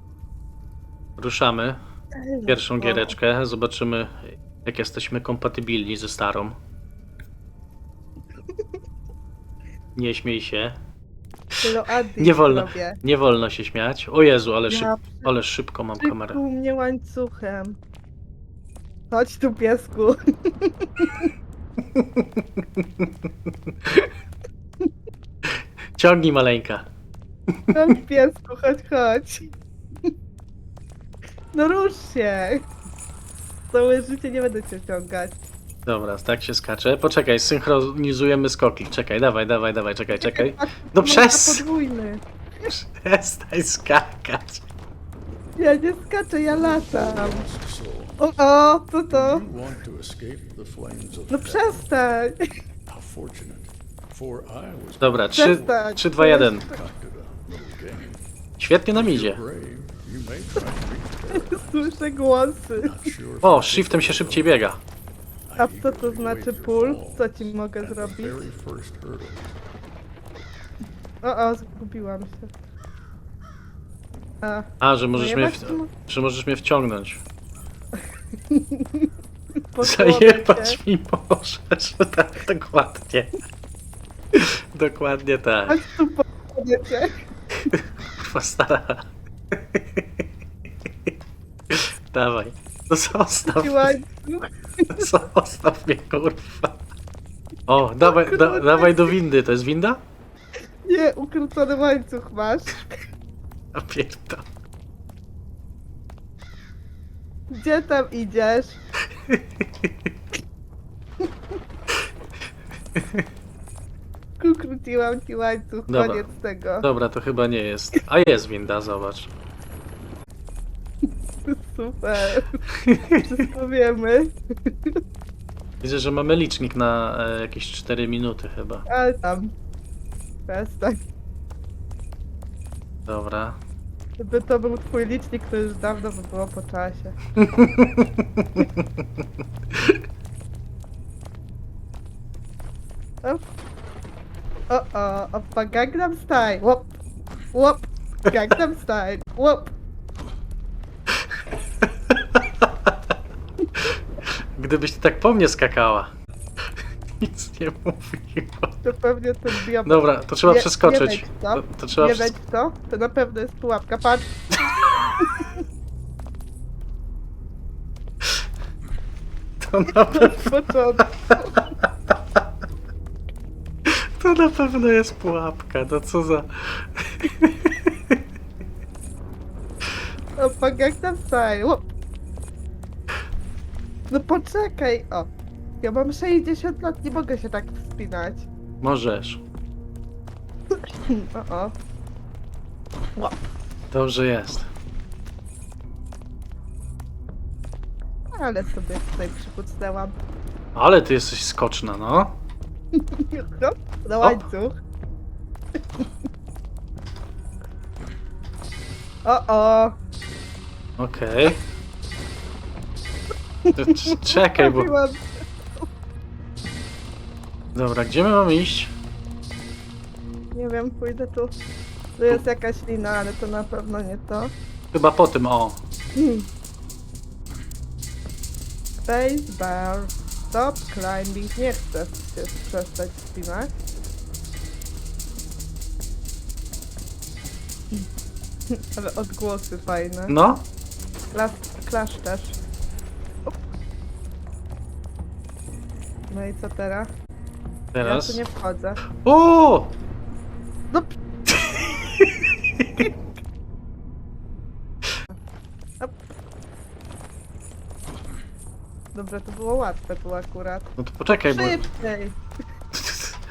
Ruszamy pierwszą giereczkę. Zobaczymy, jak jesteśmy kompatybilni ze starą. Nie śmiej się. Tylo Adi Nie wolno. robię. Nie wolno się śmiać. O Jezu, ale, szyb... Ja ale szybko mam kamerę. Przykuł mnie łańcuchem. Chodź tu, piesku. Ciągnij maleńka. Chodź, piesku, chodź, chodź. No rusz się. Całe życie nie będę cię ciągać. Dobra, tak się skacze. Poczekaj, synchronizujemy skoki. Czekaj, dawaj, dawaj, dawaj, czekaj, czekaj. No przez- podwójny. Przestań skakać. Ja nie skaczę, ja latam. O, o, co to? No przestań. How fortunate. For I was Dobra, 3, Przestań. 3 2, 1. concocted a little game. Świetnie nam idzie. Słyszę głosy. O, if shiftem się szybciej biega. A co to znaczy pól? Co ci mogę zrobić? O, o, zgubiłam się. A, A, że możesz, No mnie, w... że możesz mnie wciągnąć. posłonę Zajebać mi możesz. Tak, dokładnie. Dokładnie tak. Tu, posłonę cię. Kurwa stara. Dawaj. No zostaw. Zostaw mnie, kurwa. O, dawaj, da, dawaj do windy. To jest winda? Nie, ukrócony łańcuch masz. A. Gdzie tam idziesz? Ukróciłam ci łańcuch, Dobra. koniec tego. Dobra, to chyba nie jest. A jest winda, zobacz. Super. Wszystko wiemy. Widzę, że mamy licznik na e, jakieś 4 minuty chyba. Ale tam. Przestań. Dobra. Gdyby to był twój licznik, to już dawno by było po czasie. O, o, o, opa, Gangnam Style, łop, łop, Gangnam Style, łop. Gdybyś ty tak po mnie skakała. Nic nie mówiła. To pewnie ten diab... Dobra, to trzeba Nie- przeskoczyć. nie wejdź w to. To, to trzeba Nie przes- wejdź w to, to na pewno jest pułapka, patrz. to, na Od początku. To na pewno jest pułapka. No co za. Gangnam Style, łop. No poczekaj, o. Ja mam 60 lat, nie mogę się tak wspinać. Możesz. O, o. Dobrze jest. Ale sobie tutaj przykucnęłam. Ale ty jesteś skoczna, no. No, na łańcuch. O, o. Okej. To c- Czekaj, bo. Trafiłam. Dobra, gdzie my mamy iść? Nie wiem, pójdę tu. Tu jest jakaś lina, ale to na pewno nie to. Chyba po tym, o. Hmm. Spacebar. Stop climbing. Nie chcę się przestać spinać. Ale odgłosy fajne. No. Klas, klasz też. Up. No i co teraz? Ja Teraz. tu nie wchodzę. O! Dobra, to było łatwe tu akurat. No to poczekaj, bo. Szybciej!